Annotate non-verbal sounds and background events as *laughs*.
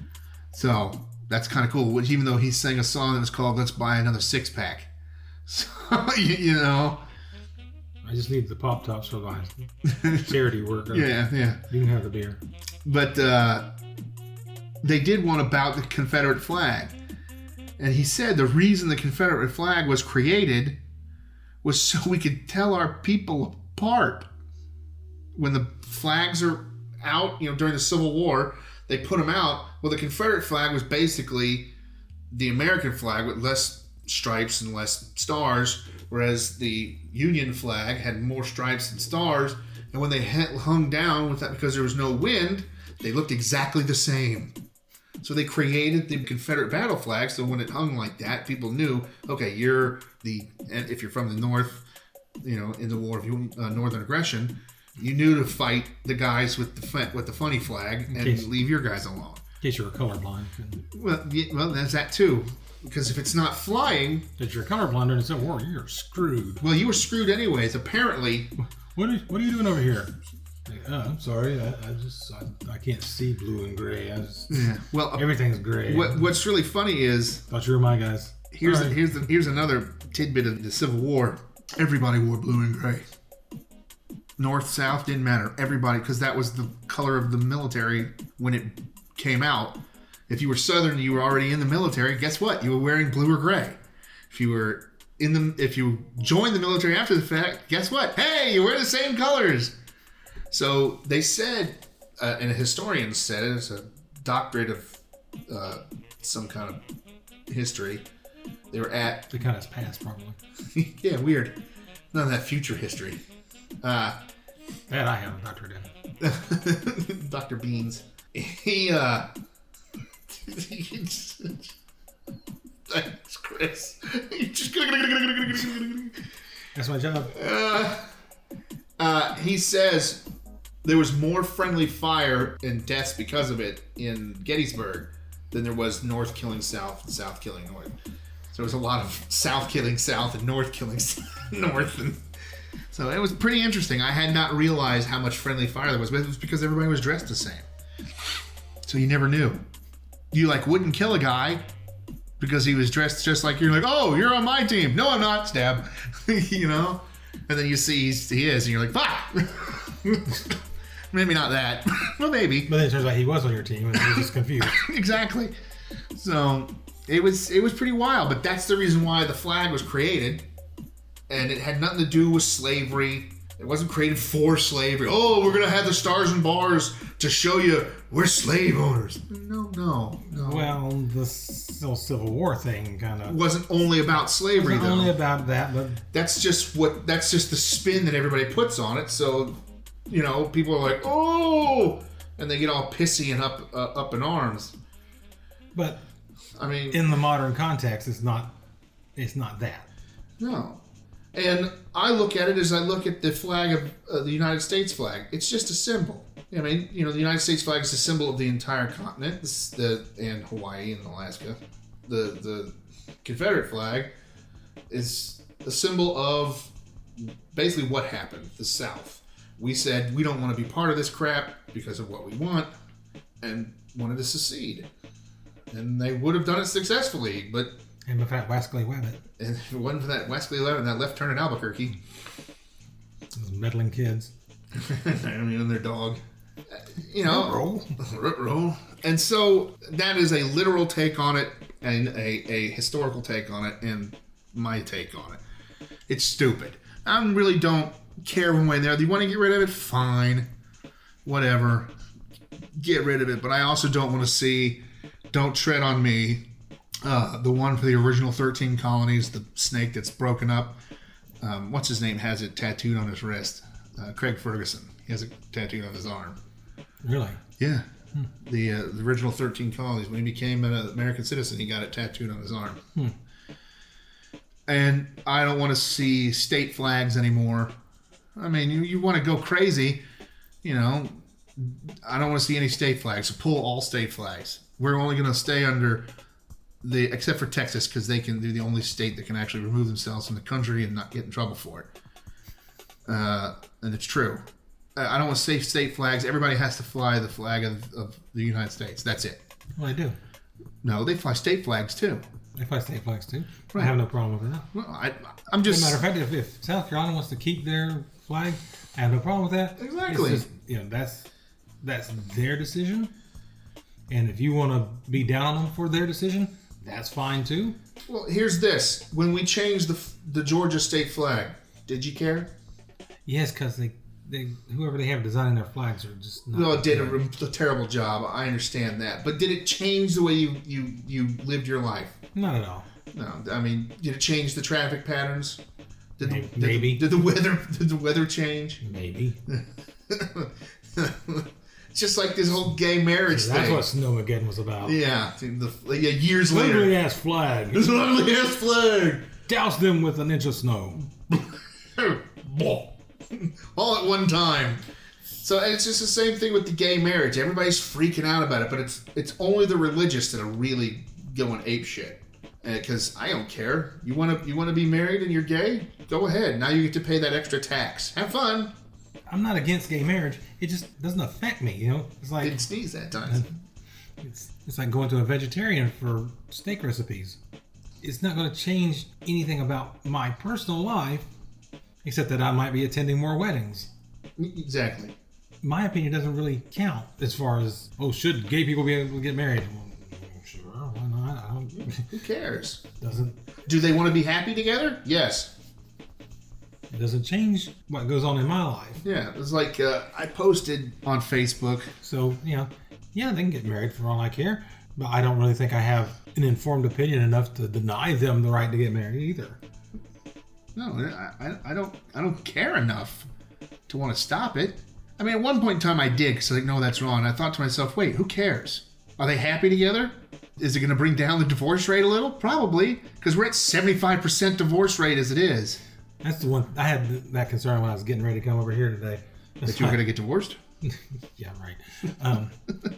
So that's kind of cool. Which even though he sang a song that was called "Let's Buy Another Six Pack," *laughs* so you, you know, *laughs* I just need the pop tops for my charity work. yeah, yeah. You can have the beer. But uh, they did one about the Confederate flag, and he said the reason the Confederate flag was created was so we could tell our people apart. When the flags are out, you know, during the Civil War, they put them out. Well, the Confederate flag was basically the American flag with less stripes and less stars, whereas the Union flag had more stripes and stars. And when they had- hung down with that because there was no wind, they looked exactly the same. So they created the Confederate battle flag. So when it hung like that, people knew, okay, you're the and if you're from the North, you know, in the War of uh, Northern Aggression, you knew to fight the guys with the fu- with the funny flag and Okay. leave your guys alone. In case you were colorblind. Well, yeah, well, there's that too. Because if it's not flying, If you're colorblind during the Civil War, you're screwed. well, you were screwed anyways. Apparently, What are, what are you doing over here? Like, "Oh, I'm sorry, I, I just I, I can't see blue and gray. I just, well, ap- everything's gray. what, what's really funny is Thought you were my guys. here's All right. here's the, here's another tidbit of the Civil War. Everybody wore blue and gray. North, South didn't matter. Everybody, because that was the color of the military when it came out. If you were Southern, you were already in the military. Guess what? You were wearing blue or gray. If you were in the, if you joined the military after the fact, guess what? Hey, you wear the same colors. So they said, uh, and a historian said it. It's a doctorate of uh, some kind of history. They were at *laughs* the kind of past probably yeah, weird. None of that future history. *laughs* Uh, that I have a doctorate in. Dr. Beans. He, uh. *laughs* he just- Thanks, Chris. *laughs* He just- That's my job. uh, he says there was more friendly fire and deaths because of it in Gettysburg than there was North killing South and South killing North. So there was a lot of *laughs* South killing South and North killing *laughs* North. And so it was pretty interesting. I had not realized how much friendly fire there was, but it was because everybody was dressed the same. So you never knew. You like wouldn't kill a guy because he was dressed just like you're like, oh, you're on my team. No, I'm not. Stab. *laughs* you know? And then you see he's, he is, and you're like, fuck. *laughs* maybe not that. *laughs* well, maybe. But then it turns out he was on your team and he was just *laughs* confused. exactly. So it was it was pretty wild, but that's the reason why the flag was created, and it had nothing to do with slavery. It wasn't created for slavery. Oh, we're gonna have the stars and bars to show you we're slave owners. No, no, no. well, this whole Civil War thing kind it of wasn't only about slavery though. only about that, but that's just what that's just the spin that everybody puts on it. So, you know, people are like, oh, and they get all pissy and up uh, up in arms. but I mean, in the modern context, it's not it's not that. No. And I look at it as I look at the flag of uh, the United States flag. It's just a symbol. I mean, you know, the United States flag is a symbol of the entire continent, this, the, and Hawaii and Alaska. The the Confederate flag is a symbol of basically what happened. The South. We said we don't want to be part of this crap because of what we want, and wanted to secede. And they would have done it successfully, but And in fact, Wesley Webbitt, and *laughs* if it wasn't for that Wesley Eleven, that left turn in Albuquerque, those meddling kids. *laughs* I mean, and their dog, uh, you know, *laughs* roll. And so that is a literal take on it and a, a historical take on it and my take on it. It's stupid. I really don't care one way or the other. You want to get rid of it? Fine. Whatever. Get rid of it. But I also don't want to see Don't Tread on Me, uh, the one for the original 13 colonies, the snake that's broken up. Um, what's his name has it tattooed on his wrist? Uh, Craig Ferguson. He has it tattooed on his arm. Really? Yeah. The, uh, the original 13 colonies. When he became an American citizen, he got it tattooed on his arm. And I don't want to see state flags anymore. I mean, you, you want to go crazy, you know, I don't want to see any state flags. Pull all state flags. We're only going to stay under the except for Texas because they can they're the only state that can actually remove themselves from the country and not get in trouble for it. Uh, and it's true. Uh, I I don't want to say state flags. Everybody has to fly the flag of, of the United States. That's it. Well, I do. No, they fly state flags too. If I state flags too, I have no problem with that. Well, I, I'm As a matter of just fact, if, if South Carolina wants to keep their flag, I have no problem with that. Exactly. It's just, you know, that's that's their decision. And if you want to be down on them for their decision, that's fine too. well. Here's this: when we changed the the Georgia state flag, did you care? Yes, because they, they whoever they have designing their flags are just not. Well, it did a, re- a terrible job. I understand that, but did it change the way you you you lived your life? Not at all. No, I mean, did it change the traffic patterns? Did the, May- did the- maybe. did the weather *laughs* did the weather change? *laughs* Maybe It's just like this whole gay marriage that's thing. what Snowmageddon was about. yeah, the, yeah, years later. *laughs* Ugly ass flag. This lovely ass flag. Douse them with an inch of snow. *laughs* all at one time. So it's just the same thing with the gay marriage. Everybody's freaking out about it, but it's it's only the religious that are really going ape shit. Because I don't care. You want to you want to be married and you're gay? Go ahead. Now you get to pay that extra tax. Have fun. I'm not against gay marriage. It just doesn't affect me. You know, it's like Didn't sneeze that time. It's, it's like going to a vegetarian for steak recipes. It's not going to change anything about my personal life, except that I might be attending more weddings. Exactly. My opinion doesn't really count as far as, oh, should gay people be able to get married? Well, sure, why not? I don't, *laughs* Who cares? it, doesn't, Do they want to be happy together? Yes. it doesn't change what goes on in my life. Yeah. It's like uh, I posted on Facebook. So, you know, yeah, they can get married for all I care, but I don't really think I have an informed opinion enough to deny them the right to get married either. No, I, I, I don't I don't care enough to want to stop it. I mean, at one point in time, I did because like, no, that's wrong. And I thought to myself, wait, who cares? Are they happy together? Is it going to bring down the divorce rate a little? Probably, because we're at seventy five percent divorce rate as it is. That's the one I had th- that concern when I was getting ready to come over here today. That you're going to get divorced? yeah, right. Um,